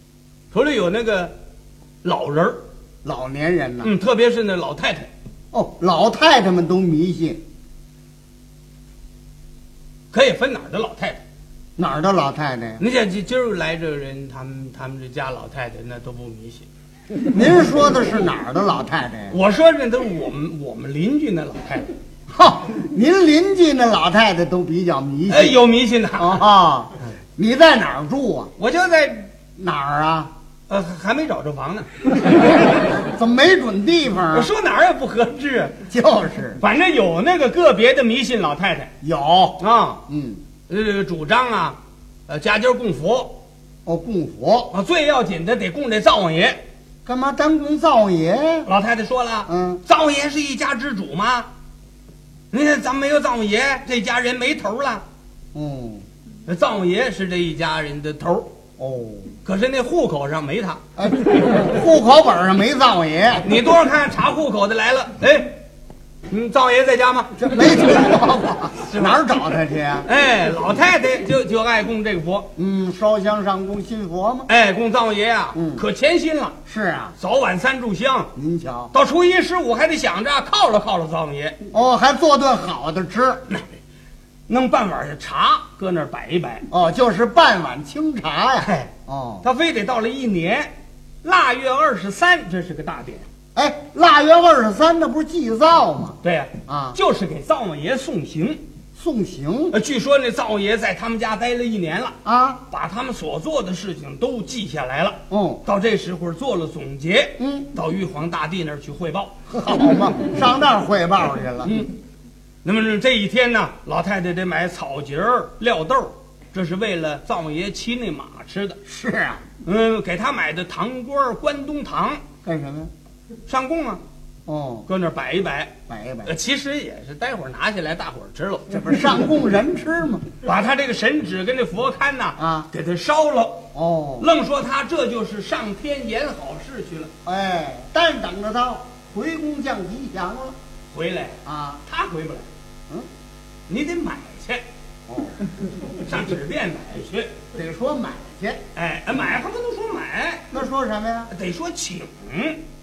除了有那个老人儿，老年人呐，嗯，特别是那老太太，哦，老太太们都迷信，可以分哪儿的老太太。哪儿的老太太呀？你想今今儿来这个人，他们他们这家老太太那都不迷信。您说的是哪儿的老太太呀？我说这都是我 们我们邻居那老太太，哈，您邻居那老太太都比较迷信。哎，有迷信的。啊，你在哪儿住啊？我就在哪儿啊？ 呃还没找着房 呢，怎么没准地方我啊？说哪儿也不合适啊。就是反正有那个个别的迷信老太太有，啊，嗯，呃，主张啊，呃，家家供佛哦，供佛，啊，最要紧的得供这灶王爷。干嘛单供灶爷？老太太说了，嗯，灶王爷是一家之主吗？你看咱没有灶王爷，这家人没头了。嗯，那灶王爷是这一家人的头儿，哦，可是那户口上没他。哎，户口本上没灶爷，你多少看查户口的来了，哎，嗯，灶王爷在家吗？这没听 说过，哪儿找他去啊？哎，老太太就就爱供这个佛，嗯，烧香上供新佛吗？哎，供灶王爷啊，嗯可虔心了，是啊，早晚三炷香，您瞧，到初一十五还得想着犒劳犒劳灶王爷，哦，还做顿好的吃，弄半碗茶搁那儿摆一摆，哦，就是半碗清茶呀，哎，哦。他非得到了一年，腊月二十三，这是个大典，哎，腊月二十三那不是祭灶吗？对呀、啊，就是给灶王爷送行。送行呃，据说那灶王爷在他们家待了一年了，啊，把他们所做的事情都记下来了。哦，到这时候做了总结，嗯，到玉皇大帝那儿去汇报。好嘛，上那儿汇报去了。嗯，那么这一天呢，老太太得买草节儿、料豆儿，这是为了灶王爷骑那马吃的。是啊，嗯，给他买的糖瓜儿、关东糖干什么呀？上供啊，哦，搁那儿摆一摆。摆一摆呃，，其实也是待会儿拿起来大伙儿吃了，这不是上供人吃吗？把他这个神纸跟这佛龛呐啊给他烧了，哦，愣说他这就是上天演好事去了。哎，但等着他回宫降吉祥了回来啊。他回不来，嗯，哦你得买去， 上纸店买去。得说买去，哎，买还不能说买，那说什么呀？得说请，